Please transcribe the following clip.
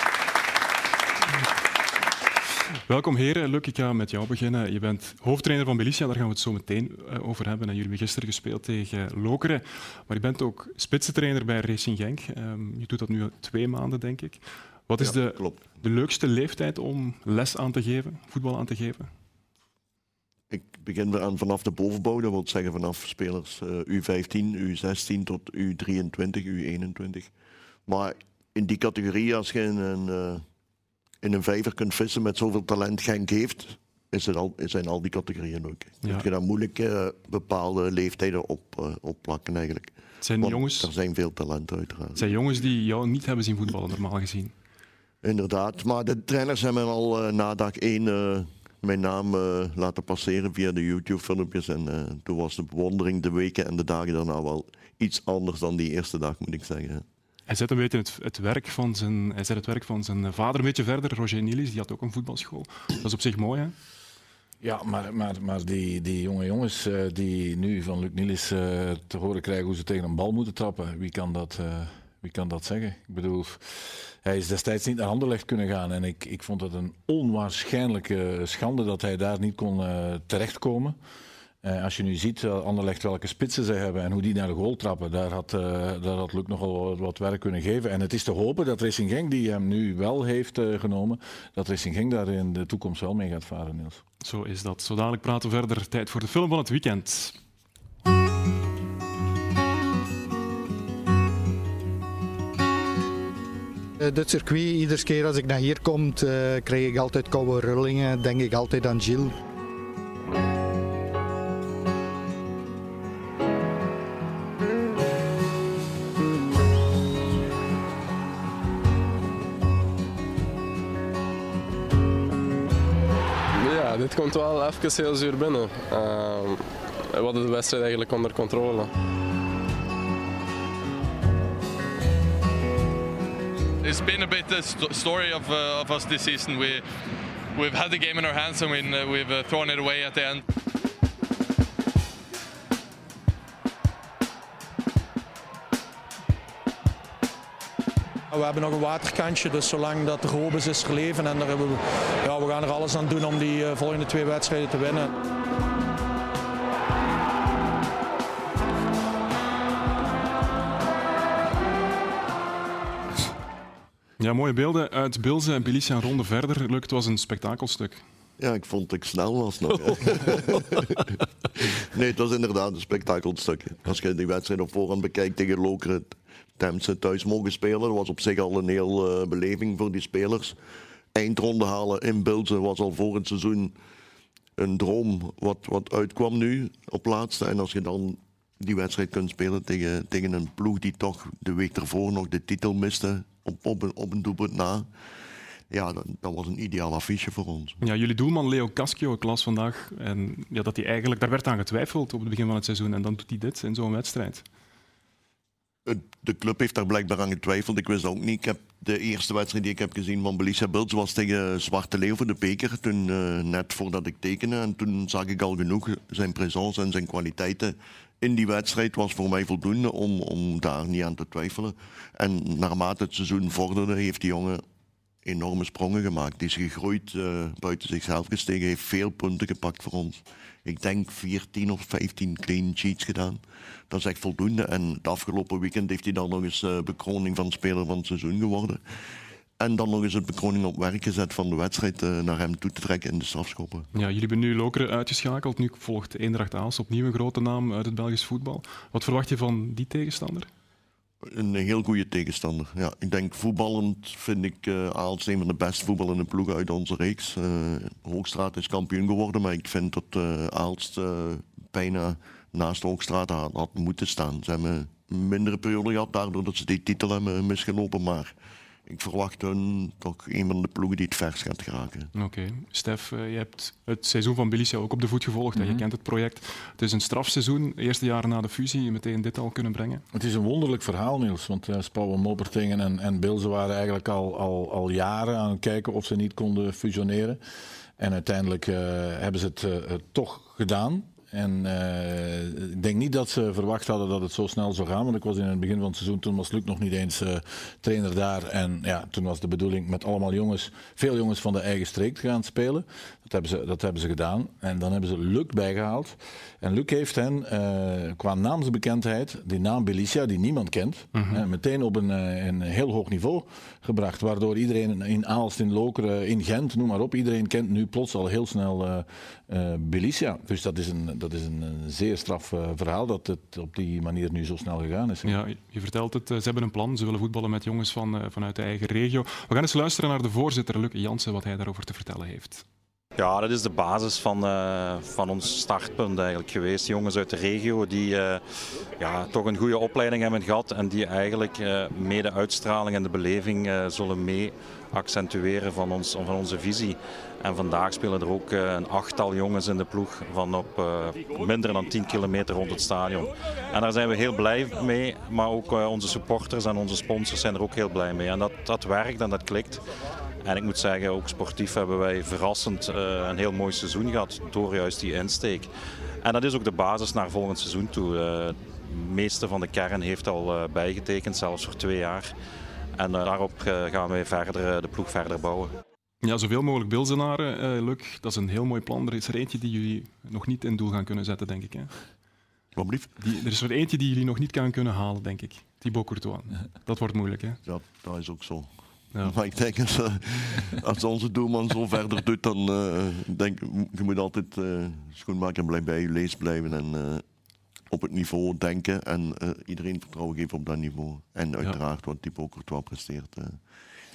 Welkom heren. Luc, ik ga met jou beginnen. Je bent hoofdtrainer van Belicia, daar gaan we het zo meteen over hebben. En jullie hebben gisteren gespeeld tegen Lokeren. Maar je bent ook spitsentrainer bij Racing Genk. Um, je doet dat nu twee maanden, denk ik. Wat is ja, de, klopt. de leukste leeftijd om les aan te geven, voetbal aan te geven? Ik begin aan vanaf de bovenbouw, dat wil zeggen vanaf spelers uh, U15, U16 tot U23, U21. Maar in die categorie, als je een... Uh, in een vijver kunt vissen met zoveel talent Genk heeft, is het al, zijn al die categorieën ook. Ja. Je daar moeilijk uh, bepaalde leeftijden op, uh, plakken eigenlijk. Zijn Want jongens, er zijn veel talenten uiteraard. zijn jongens die jou niet hebben zien voetballen, normaal gezien. Inderdaad, maar de trainers hebben al uh, na dag één mijn naam laten passeren via de YouTube-filmpjes. En toen was de bewondering de weken en de dagen daarna wel iets anders dan die eerste dag, moet ik zeggen. Hij zet een beetje het, het, werk van zijn, hij zet het werk van zijn vader een beetje verder. Roger Nielis, die had ook een voetbalschool. Dat is op zich mooi, hè? Ja, maar, maar, maar die, die jonge jongens uh, die nu van Luc Nielis uh, te horen krijgen hoe ze tegen een bal moeten trappen, wie kan dat, uh, wie kan dat zeggen? Ik bedoel, hij is destijds niet naar Anderlecht kunnen gaan en ik, ik vond het een onwaarschijnlijke schande dat hij daar niet kon terechtkomen. Uh, als je nu ziet, uh, Anderlecht welke spitsen ze hebben en hoe die naar de goal trappen, daar had, uh, daar had Luc nogal wat werk kunnen geven. En het is te hopen dat Racing Genk, die hem nu wel heeft genomen, dat Racing Genk daar in de toekomst wel mee gaat varen, Niels. Zo is dat. Zo dadelijk praten we verder. Tijd voor de film van het weekend. Dit circuit, iedere keer als ik naar hier kom, uh, krijg ik altijd koude rullingen. Denk ik altijd aan Gilles. Dit komt wel even heel zuur binnen. Uh, we hadden de wedstrijd eigenlijk onder controle. It's been a bit the st story of, uh, of us this season. We, we've had the game in our hands and we, uh, we've uh, thrown it away at the end. We hebben nog een waterkantje, dus zolang dat de hoop is, is geleven. En daar hebben we, ja, we gaan er alles aan doen om die uh, volgende twee wedstrijden te winnen. Ja, mooie beelden uit Bilze en Bilicia een ronde verder. Luc, het was een spektakelstuk. Ja, ik vond dat ik snel was nog. nee, het was inderdaad een spektakelstuk. Als je die wedstrijd op voorhand bekijkt tegen Lokeren, Temse thuis mogen spelen, was op zich al een heel uh, beleving voor die spelers. Eindronde halen in Bilze was al voor het seizoen een droom wat, wat uitkwam nu op laatste. En als je dan die wedstrijd kunt spelen tegen, tegen een ploeg die toch de week ervoor nog de titel miste op, op, een, op een doelpunt na. Ja, dat, was een ideaal affiche voor ons. Ja, jullie doelman Leo Cascio, ik las vandaag en ja, dat hij eigenlijk, daar werd aan getwijfeld op het begin van het seizoen en dan doet hij dit in zo'n wedstrijd. De club heeft daar blijkbaar aan getwijfeld. Ik wist ook niet. Ik heb de eerste wedstrijd die ik heb gezien van Belicia Bulls was tegen Zwarte Leeuw voor de beker. Toen, uh, net voordat ik tekende. En toen zag ik al genoeg zijn presence en zijn kwaliteiten in die wedstrijd was voor mij voldoende om, om daar niet aan te twijfelen. En naarmate het seizoen vorderde, heeft die jongen enorme sprongen gemaakt. Die is gegroeid, uh, buiten zichzelf gestegen, heeft veel punten gepakt voor ons. Ik denk 14 of 15 clean sheets gedaan. Dat is echt voldoende. En het afgelopen weekend heeft hij dan nog eens uh, bekroning van speler van het seizoen geworden. En dan nog eens het bekroning op werk gezet van de wedstrijd uh, naar hem toe te trekken in de strafschoppen. Ja, jullie hebben nu Lokeren uitgeschakeld. Nu volgt Eendracht Aals, opnieuw een grote naam uit het Belgisch voetbal. Wat verwacht je van die tegenstander? Een heel goede tegenstander. Ja, ik denk voetballend vind ik uh, Aalst een van de beste voetballende ploegen uit onze reeks. Uh, Hoogstraat is kampioen geworden, maar ik vind dat uh, Aalst bijna naast Hoogstraat had, had, moeten staan. Ze hebben een mindere periode gehad, daardoor dat ze die titel hebben misgelopen. Maar ik verwacht hun toch een van de ploegen die het vers gaat geraken. Oké. Okay. Stef, je hebt het seizoen van Belicia ook op de voet gevolgd. Mm -hmm. Je kent het project. Het is een strafseizoen. Eerste jaar na de fusie, meteen dit al kunnen brengen. Het is een wonderlijk verhaal, Niels. Want uh, Spouwen, Moppertingen en, en Bilze waren eigenlijk al, al, al jaren aan het kijken of ze niet konden fusioneren. En uiteindelijk uh, hebben ze het uh, toch gedaan. En uh, ik denk niet dat ze verwacht hadden dat het zo snel zou gaan. Want ik was in het begin van het seizoen, toen was Luc nog niet eens uh, trainer daar. En ja, toen was de bedoeling met allemaal jongens, veel jongens van de eigen streek te gaan spelen. Dat hebben ze, dat hebben ze gedaan. En dan hebben ze Luc bijgehaald. En Luc heeft hen uh, qua naamsbekendheid, die naam Belicia, die niemand kent, mm -hmm. meteen op een, een, heel hoog niveau gebracht. Waardoor iedereen in Aalst, in Lokeren, in Gent, noem maar op, iedereen kent nu plots al heel snel Belicia. Dus dat is een dat is een, een zeer straf uh, verhaal dat het op die manier nu zo snel gegaan is. Ja, je vertelt het, ze hebben een plan. Ze willen voetballen met jongens van, uh, vanuit de eigen regio. We gaan eens luisteren naar de voorzitter, Luc Jansen, wat hij daarover te vertellen heeft. Ja, dat is de basis van, uh, van ons startpunt eigenlijk geweest. Jongens uit de regio die uh, ja, toch een goede opleiding hebben gehad en die eigenlijk uh, mee de uitstraling en de beleving zullen mee accentueren van, ons, van onze visie. En vandaag spelen er ook een achttal jongens in de ploeg van op minder dan 10 kilometer rond het stadion. En daar zijn we heel blij mee, maar ook onze supporters en onze sponsors zijn er ook heel blij mee. En dat, dat werkt en dat klikt. En ik moet zeggen, ook sportief hebben wij verrassend een heel mooi seizoen gehad door juist die insteek. En dat is ook de basis naar volgend seizoen toe. Het meeste van de kern heeft al bijgetekend, zelfs voor twee jaar. En daarop gaan wij verder, de ploeg verder bouwen. Ja, zoveel mogelijk Bilzenaren, Luc. Dat is een heel mooi plan. Er is er eentje die jullie nog niet in doel gaan kunnen zetten, denk ik. Hè? Wat blieft? Er is er eentje die jullie nog niet gaan kunnen halen, denk ik. Thibaut Courtois. Dat wordt moeilijk, hè? Ja, dat is ook zo. Ja. Maar ik denk, als, als onze doelman zo verder doet, dan uh, denk je moet altijd uh, schoenmaker blijven bij je lees blijven en uh, op het niveau denken en iedereen vertrouwen geven op dat niveau. En uiteraard ja. wat Thibaut Courtois presteert.